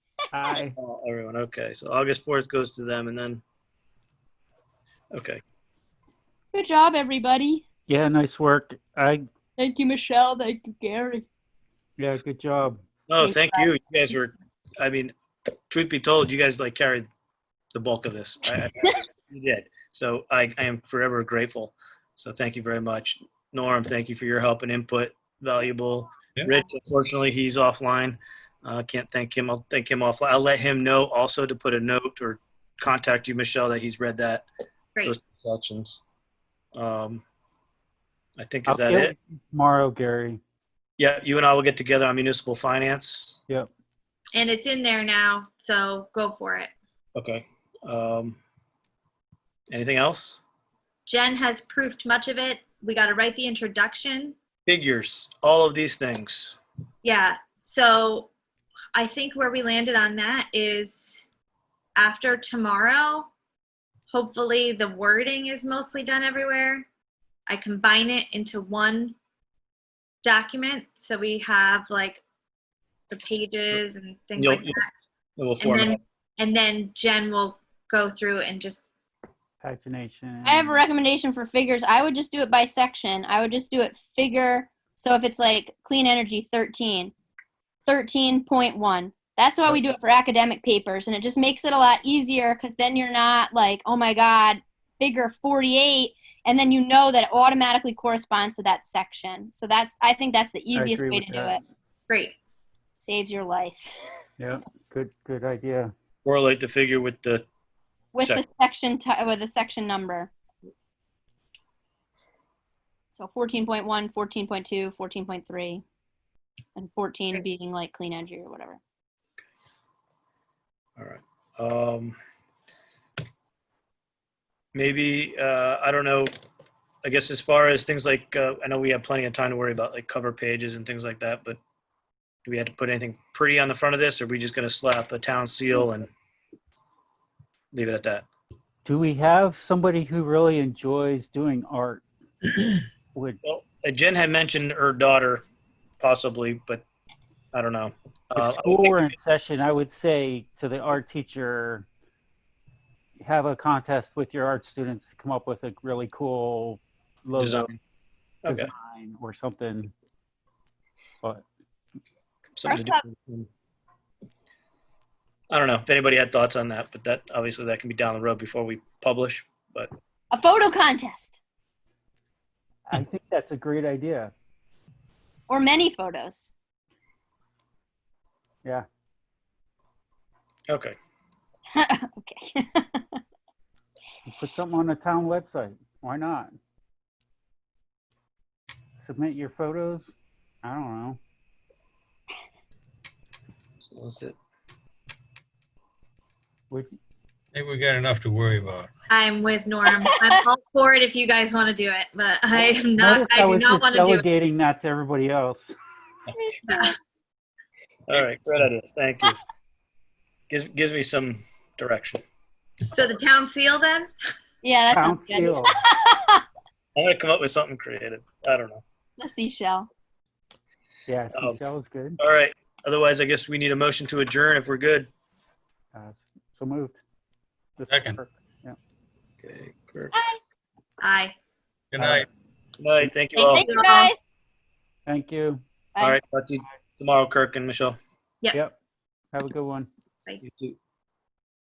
I. Aye. Oh, Everyone, okay. So August 4th goes to them and then, okay. Good job, everybody. Yeah, nice work. I, Thank you, Michelle. Thank you, Gary. yeah, good job. Oh, Thanks, thank you. You guys were, I mean, truth be told, you guys like carried the bulk of this. I- I- You did. So I, I am forever grateful. So thank you very much. Norm, thank you for your help and input. Valuable. Yeah. Rich, unfortunately, he's offline. Uh, can't thank him. I'll thank him offline. I'll let him know also to put a note or contact you, Michelle, that he's read that. Great. Those sections. Um, I think, I'll is that get it? Tomorrow, Gary. Yeah, you and I will get together on municipal finance. And it's in there now, so go for it. Okay. Um, anything else? Jen has proofed much of it. We got to write the introduction. Figures, all of these things. Yeah. So I think where we landed on that is after tomorrow, hopefully the wording is mostly done everywhere. I combine it into one document so we have like the pages and things You'll- like that. And we'll And format. then, and then Jen will go through and just, Pagination. I have a recommendation for figures. I would just do it by section. I would just do it figure. So if it's like clean energy 13, 13.1. That's why we do it for academic papers. And it just makes it a lot easier because then you're not like, oh my God, figure 48. And then you know that it automatically corresponds to that section. So that's, I think that's the I easiest agree way with to do that. it. great. Saves your life. Yeah, good, good idea. Correlate the figure with the, with the Sec- section ti with the section number. So 14.1, 14.2, 14.3, and 14 being like clean energy or whatever. all right. Um, maybe, uh, I don't know. I guess as far as things like, uh, I know we have plenty of time to worry about like cover pages and things like that, but do we have to put anything pretty on the front of this? Or are we just going to slap a town seal and leave it at that? Do we have somebody who really enjoys doing art? Would, Well, uh, Jen had mentioned her daughter, possibly, but I don't know. Uh, if I school think- were in session, I would say to the art teacher, have a contest with your art students to come up with a really cool logo Design. um, Okay. design or something. But something to do. I don't know if anybody had thoughts on that, but that obviously that can be down the road before we publish. A photo contest Hmm. I think that's a great idea. or many photos. Okay. okay. Put something on the town website. Why not? Submit your photos. I don't know. So that's it. Would, I think we got enough to worry about. I'm with Norm. I'm all for it if you guys want to do it, but I am Notice not, I do was not just want to do it. delegating that to everybody else. All right. Great ideas. Thank you. Gives, gives me some direction. So the town seal then? yeah, that sounds good. Council. I'm going to come up with something creative. I don't know. The seashell. Yeah, Oh. Michelle's good. All right. Otherwise, I guess we need a motion to adjourn if we're good. Uh, so moved. This- Second. Okay. Good Aye. Good night. night. Thank you all. Thank you guys. Thank you. Bye. All right. Talk to you tomorrow, Kirk and Michelle. Yep. Yep. Have a good one. You too.